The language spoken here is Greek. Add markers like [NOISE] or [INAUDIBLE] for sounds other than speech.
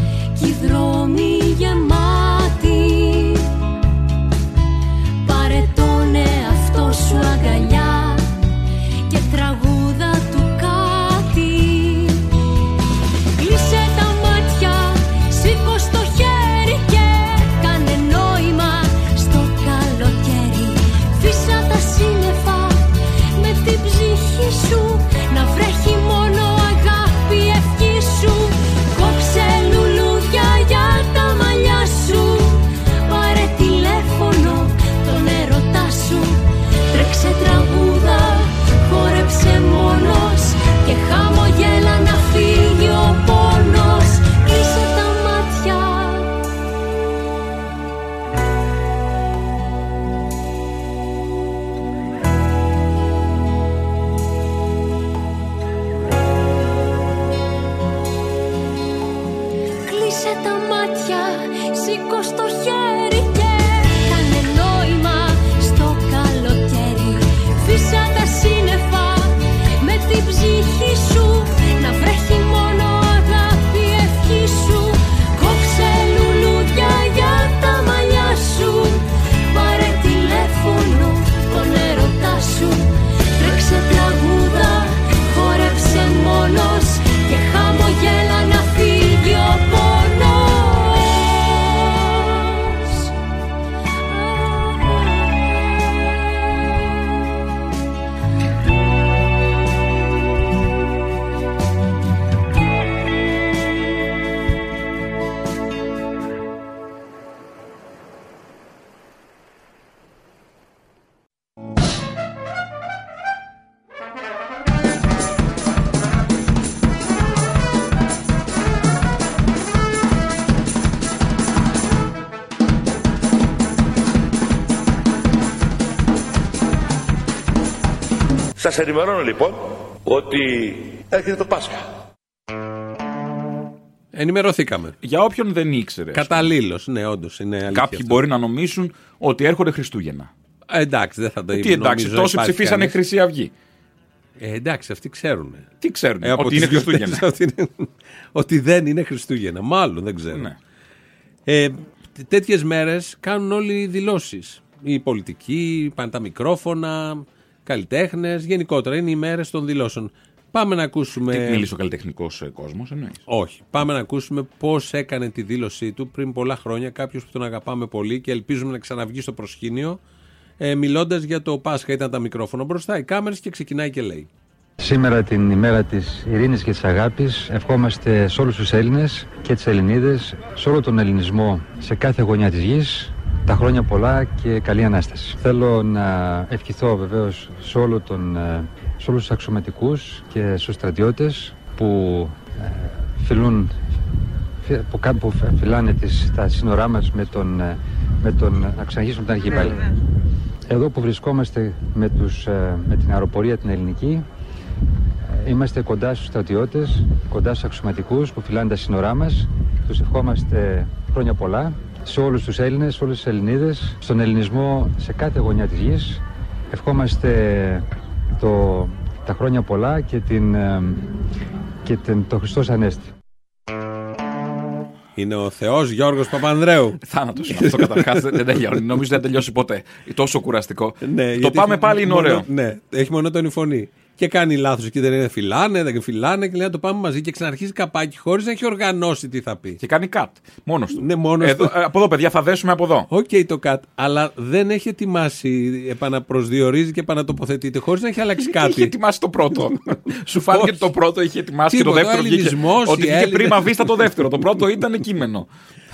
κι οι δρόμοι γεμάτοι Πάρε τον εαυτό σου αγκαλιά και τραγούδα του κάτι Κλείσε τα μάτια, σήκω στο χέρι και κάνε νόημα στο καλοκαίρι. Φύσα τα σύννεφα με την ψυχή σου να βρέχει μόνο αγάπη ευχή σου. Κόψε λουλούδια για τα μαλλιά σου, πάρε τηλέφωνο τον ερωτά σου. Τρέξε τραγούδα, χόρεψε μόνος και χαμογέλα να φύγει ο πόνος Κλείσε τα μάτια Κλείσε τα μάτια, σήκω στο χέρι και κάνε νόημα στο καλοκαίρι. Φύσα τα σύννεφα με την ψυχή σου. Να βρέχει μόνο αγάπη, ευχή σου. Κόψε λουλούδια για τα μαλλιά σου. Πάρε τηλέφωνο τον ερωτά σου. Τρέξε τραγούδα, χόρεψε μόνος και χαμογέλα να φύγει ο πόνος. Σας ενημερώνω λοιπόν ότι έρχεται το Πάσχα. Ενημερωθήκαμε. Για όποιον δεν ήξερε. ας Καταλήλω, ναι, όντω είναι αλήθεια. Κάποιοι αυτό. μπορεί να νομίσουν ότι έρχονται Χριστούγεννα. Ε, Εντάξει, δεν θα το Τι εντάξει, νομίζω, τόσοι υπάρχει ψηφίσανε κανείς. Χρυσή Αυγή. Ε, εντάξει, αυτοί ξέρουν. Τι ξέρουν, Ε, από ότι τις είναι γιορτές Χριστούγεννα. [LAUGHS] ότι, είναι- ότι δεν είναι Χριστούγεννα. Μάλλον δεν ξέρουν. Ναι. Ε, Τέτοιε μέρε κάνουν όλοι δηλώσει. Οι πολιτικοί, πάνε τα μικρόφωνα, καλλιτέχνε. Γενικότερα είναι οι μέρε των δηλώσεων. Πάμε να ακούσουμε. Τι μιλήσει ο ε, καλλιτεχνικό κόσμο, εννοεί. Όχι. Πάμε να ακούσουμε πώ έκανε τη δήλωσή του πριν πολλά χρόνια κάποιο που τον αγαπάμε πολύ και ελπίζουμε να ξαναβγεί στο προσκήνιο. Ε, Μιλώντα για το Πάσχα, ήταν τα μικρόφωνα μπροστά, οι κάμερε και ξεκινάει και λέει. Σήμερα την ημέρα της ειρήνης και της αγάπης ευχόμαστε σε όλους τους Έλληνες και τις Ελληνίδες, σε όλο τον ελληνισμό, σε κάθε γωνιά της γης, τα χρόνια πολλά και καλή Ανάσταση. Θέλω να ευχηθώ βεβαίως σε, όλο τον, ε, σε όλους τους αξιωματικούς και στους στρατιώτες που ε, φιλούν φυ- που, κά- που φε- φυλάνε τις, τα σύνορά μας με τον, ε, με τον, να ξαναρχίσουμε την αρχή πάλι. Εδώ που βρισκόμαστε με, τους, ε, με την αεροπορία την ελληνική, ε, Είμαστε κοντά στους στρατιώτες, κοντά στους αξιωματικούς που φυλάνε τα σύνορά μας. Τους ευχόμαστε χρόνια πολλά σε όλους τους Έλληνες, σε όλες τις Ελληνίδες, στον ελληνισμό σε κάθε γωνιά της γης. Ευχόμαστε το, τα χρόνια πολλά και, την, ε, και την, το Χριστός Ανέστη. Είναι ο Θεό Γιώργο Παπανδρέου. Θάνατο [LAUGHS] είναι αυτό καταρχά. δεν τελειώνει. Νομίζω δεν τελειώσει ποτέ. Τόσο κουραστικό. Ναι, το γιατί πάμε έχει πάλι είναι μόνο- ωραίο. Ναι, έχει μονότονη φωνή. Και κάνει λάθο εκεί, δεν είναι φυλάνε, δεν φυλάνε και λέει να το πάμε μαζί και ξαναρχίζει καπάκι χωρί να έχει οργανώσει τι θα πει. Και κάνει cut. Μόνο του. Ναι, μόνος Εδώ- του. ε, Από εδώ, παιδιά, θα δέσουμε από εδώ. Οκ το cut, αλλά δεν έχει ετοιμάσει, επαναπροσδιορίζει και επανατοποθετείται χωρί να έχει αλλάξει Γιατί Είχε κάτι. ετοιμάσει το [LAUGHS] πρώτο. Σου φάνηκε ότι το πρώτο είχε ετοιμάσει και το Τίποτα, ο δεύτερο βγήκε. ελληνισμός, οι Ότι βγήκε Έλληνες. πρίμα βίστα το δεύτερο. Το πρώτο ήταν κείμενο.